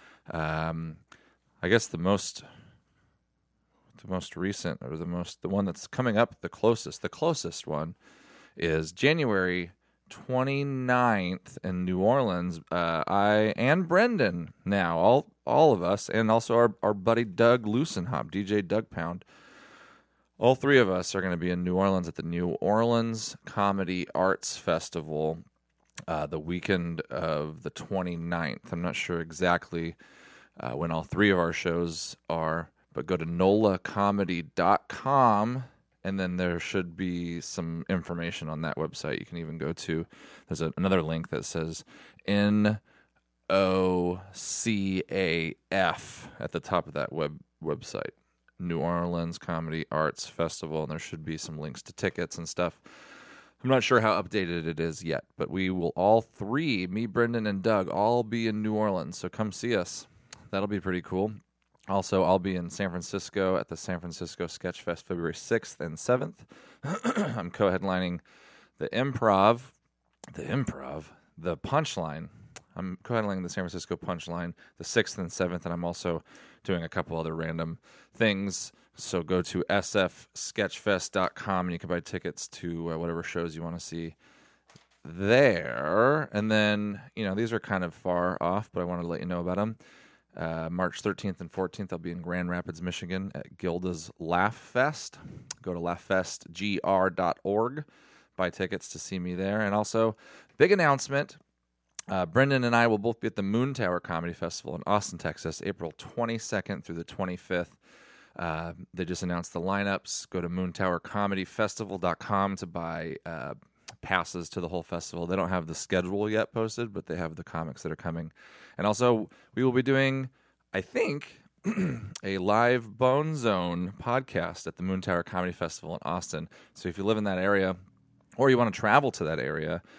Um, I guess the most the most recent or the most the one that's coming up the closest the closest one is january 29th in new orleans uh, i and brendan now all all of us and also our, our buddy doug lucenhop dj doug pound all three of us are going to be in new orleans at the new orleans comedy arts festival uh, the weekend of the 29th i'm not sure exactly uh, when all three of our shows are. But go to nolacomedy.com and then there should be some information on that website. You can even go to, there's a, another link that says N O C A F at the top of that web website. New Orleans Comedy Arts Festival, and there should be some links to tickets and stuff. I'm not sure how updated it is yet, but we will all three, me, Brendan, and Doug, all be in New Orleans. So come see us. That'll be pretty cool. Also, I'll be in San Francisco at the San Francisco Sketch Fest February 6th and 7th. I'm co headlining the improv, the improv, the punchline. I'm co headlining the San Francisco punchline the 6th and 7th, and I'm also doing a couple other random things. So go to sfsketchfest.com and you can buy tickets to uh, whatever shows you want to see there. And then, you know, these are kind of far off, but I wanted to let you know about them. Uh, March 13th and 14th, I'll be in Grand Rapids, Michigan at Gilda's Laugh Fest. Go to laughfestgr.org, buy tickets to see me there. And also, big announcement uh, Brendan and I will both be at the Moon Tower Comedy Festival in Austin, Texas, April 22nd through the 25th. Uh, they just announced the lineups. Go to moontowercomedyfestival.com to buy uh, passes to the whole festival. They don't have the schedule yet posted, but they have the comics that are coming. And also, we will be doing, I think, a live Bone Zone podcast at the Moon Tower Comedy Festival in Austin. So if you live in that area or you want to travel to that area,